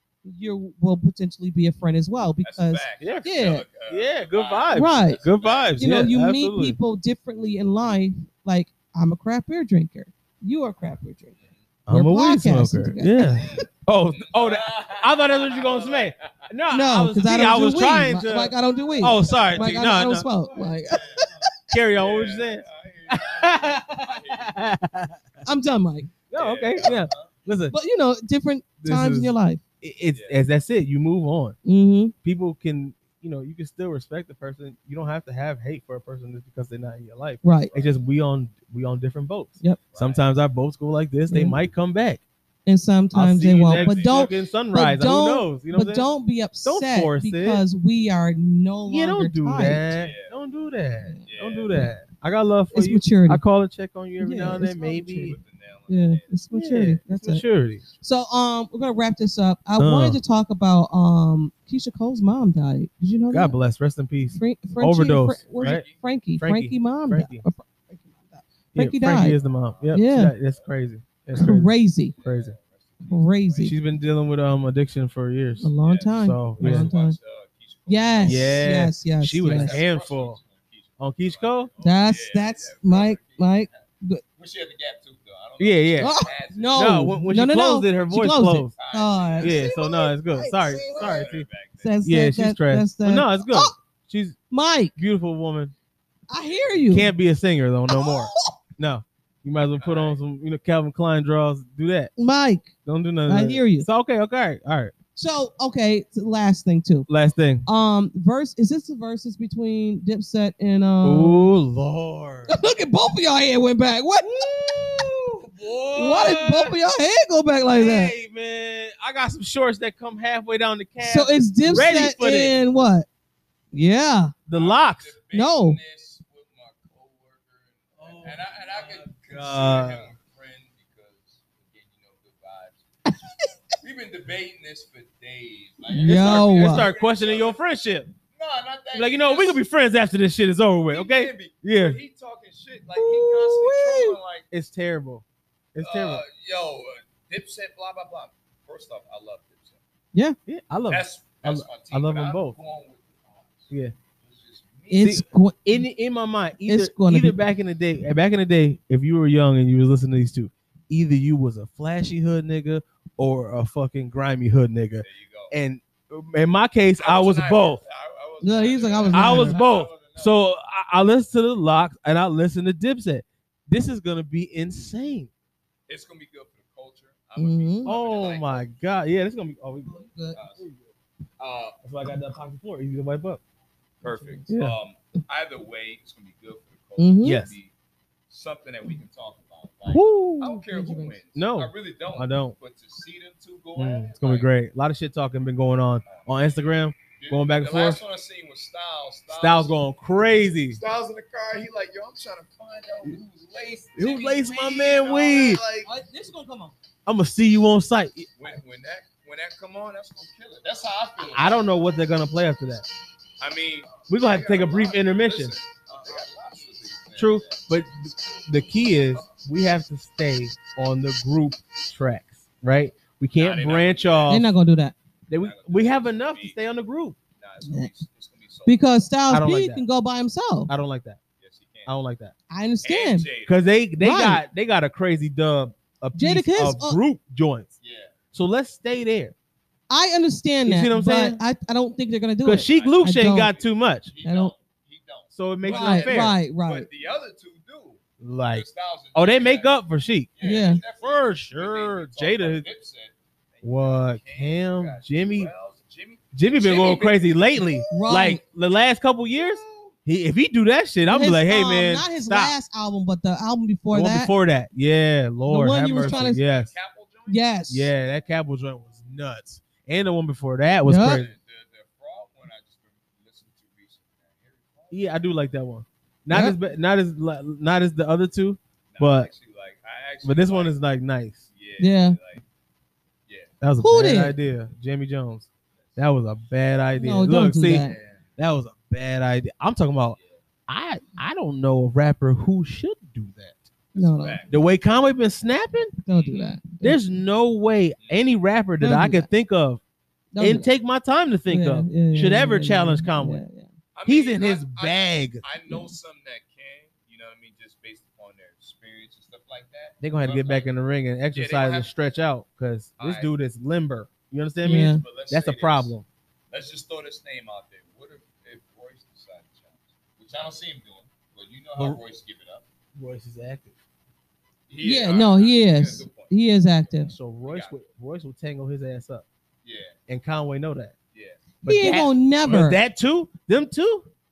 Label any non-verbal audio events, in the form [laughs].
you will potentially be a friend as well That's a because fact. Yeah. That's another, uh, Yeah, good vibe. vibes. Right. Good vibes. you know, Yeah, you absolutely. meet people differently in life. Like I'm a craft beer drinker. You are a craft beer drinker. I'm We're a weed podcasting smoker. together. Yeah. [laughs] Oh, oh, that, I thought that's what you were gonna say. no, I No, was, because I, see, don't I do was weed. trying Like- to. Like I don't do weed. oh, sorry. like T, I, no, I don't no. [laughs] smoke. Like Carry [laughs] Yeah, on. What you [laughs] saying? I hear you. I oh, I'm done, Mike. okay. hear you. Yeah. Listen, But you know, different this times in is- your life. it- it's as that's it. You move on. Mm-hmm. People can, you know, you can still respect the person. You don't have to have hate for a person just because they're not in your life. Right. It's just we on we on different boats. Yep. Sometimes our boats go like this. They Yeah. might come back. And I'll sometimes see they you won't. next But don't fucking sunrise. but Who don't- knows? You know. what but I'm saying? don't be upset force it. because we are no longer. Yeah, don't do tight. that. Yeah. Don't do that. [laughs] Yeah. Don't do that. I got love for It's you. maturity. I call and check on you every Yeah, now and it's then, called maybe. Put the nail on the yeah, head. it's Yeah, maturity. it's That's it. maturity. So um, we're gonna wrap this up. I Uh. wanted to talk about um, Keisha Cole's mom died. Did you know God that? bless. Rest in peace. Fran- Frenchie- Overdose, Fra- was it right? Frankie. Frankie. Frankie mom died. Frankie. Uh, Fra- Frankie mom died. Yeah, Frankie Frankie died. is the mom. Yep. Yeah. That- that's crazy. That's crazy. [laughs] Crazy. Crazy. Crazy. She's been dealing with um addiction for years. A long Yeah, time. So Yeah. yeah. Long time. Yeah. Yes. Yes. Yes. She was yes. a handful. on Keisha Cole. That's- that's Mike- Mike, but- When she had the gap tooth, though, I don't know Yeah, if yeah. Oh, she has [laughs] it. no. No, when, when No, she no, no. closed it, her She voice closed it. closed. God. Yeah, so no, it's good. Right, Sorry, see, sorry. right. see. That's That's- Yeah, that- she's that- trash. that's But that. no, it's good. Oh! She's a Mike, beautiful woman. I hear you. Can't be a singer though, no more. No, you might as well put on some, you know, Calvin Klein draws. Do that. [laughs] Mike, Don't do nothing. I hear you. It's okay. Okay. All right. All right. So okay, t- last thing too. Last thing. Um, verse is this the verses between Dipset and um? oh Lord. [laughs] Look at both of y'all head went back. [laughs] What? Why did both of y'all head go back like that? Hey man, I got some shorts that come halfway down the calf. So it's Ready Dipset for this. and what? Yeah, the locks. No. With my coworker, and I and I could consider God. him a friend because again, you know, good vibes. [laughs] We've been debating this for days. Like, They start, Yo. uh, they start questioning your friendship. No, not that. Like you know, we could be friends after this shit is over with. He Okay. can be, Yeah. but He talking shit like he constantly Ooh-wee. trolling like. It's terrible. It's Uh, terrible. yo, uh, Dipset, blah blah blah. First off, I love Dipset. Yeah, I love it. That's, that's I I my team. love but them I'm both. going with the Hawks. Yeah. It's just me. it's See- go- in in my mind, either, It's gonna either be- back in the day, back in the day, if you were young and you was listening to these two, either you was a flashy hood nigga or a fucking grimy hood nigga. there you go. And in my case, I was neither. both. I, I was No, he's like, I was I neither. was both. wasn't neither. So I, I listen to the locks and I listen to Dipset. This is gonna be insane. it's gonna be good for the culture. I'm gonna Mhm. be, Oh my god, yeah, this is gonna be. Oh, we, Good. Uh, that's why I got that pocket floor easy to wipe up. perfect. Yeah. Um, either way, it's gonna be good for the culture. Mhm. It's gonna Yes. be something that we can talk about. Like, I Woo! don't care who wins. No, I really don't. I don't. But to see them two go at Mm, it, it's gonna be like, great. A lot of shit talking been going on on Instagram. Dude, Going back and the last one I seen was Styles. Styles going crazy. Styles in the car. He like, yo, I'm trying to find out who's laced. Who Jimmy laced my Reed man and all Weed? that, Like, this is gonna come on. I'm gonna see you on site. when, when that when that come on, that's gonna kill it. That's how I feel. I don't know what they're gonna play after that. I mean, We're gonna have to take a brief intermission. listen, uh, they got lots of these things. True, but the key is we have to stay on the group tracks, right? We Nah, can't they not branch They're off. not gonna do that They- we, we have enough to stay on the group. Nah, it's gonna be, it's gonna be so. because I Styles don't P like that. can go by himself. I don't like that. yes, he I can. don't like that I And understand. Jada. because they they Right. got they got a crazy dub of, piece Jadakiss, of uh, group joints. Yeah, So let's stay there I understand You that. see what I'm but saying? I, I don't think they're gonna do because it. Sheik Luke I ain't don't. got too much, he I don't. don't- He don't. so it makes it right, unfair. right, right, But the other two do. Like, Styles and Oh, they Dipset. make up for Sheik. Yeah. it's definitely- For they- they sure. talk about Jada- Dipset. They- what? you Cam, got Jimmy, Wells, Jimmy. Jimmy been Jimmy going been- crazy lately. Right. Like the last couple years, he if he do that shit, I'm His, like, hey um, man, Not his stop. last album, but the album The before one that. before that, yeah, Lord, one have you was mercy. tryna- yes, Capital joint? yes. yeah, that Capital joint was nuts, and the one before that was Yup. The, the, crazy. the fraud one I just been listening to recently. man. Harry Fraud. Yeah, I do like that one. Not Yup. as ba- not as li- not as the other two, Nah, but- actually, like, I actually but this one like- is like nice. yeah, Yeah. like, yeah. That was a Who bad did? idea, Jamie Jones. That was a bad idea. No, Look, don't do see, that. yeah. that was a bad idea. I'm talking about. I I don't know a rapper who should do that. No, no, Fact. The way Conway been snapping, don't do that. Don't- there's no way any rapper that Don't I do could that. think of don't do and that. take my time to think Yeah, of yeah, yeah, should yeah, ever yeah, challenge yeah, Conway. yeah, yeah. I He's mean, in I- his I- bag. [laughs] I know some that can, you know what I mean, just based upon their experience and stuff like that. They're gonna have to get back in the ring and they exercise gonna and have- stretch out because this Alright. dude is limber. You understand me? Yeah. But let's That's say a this. problem. Let's just throw this name out there. What if, if Royce decided to challenge? Which I don't see him doing, but you know how Well- Royce give it up. Royce is active, He is- Yeah, no, he Yeah, is. good point. He is active. so Royce Yeah. will, Royce will tangle his ass up, Yeah, and Conway know that. yeah. But he ain't that- gonna But never. that too, them too.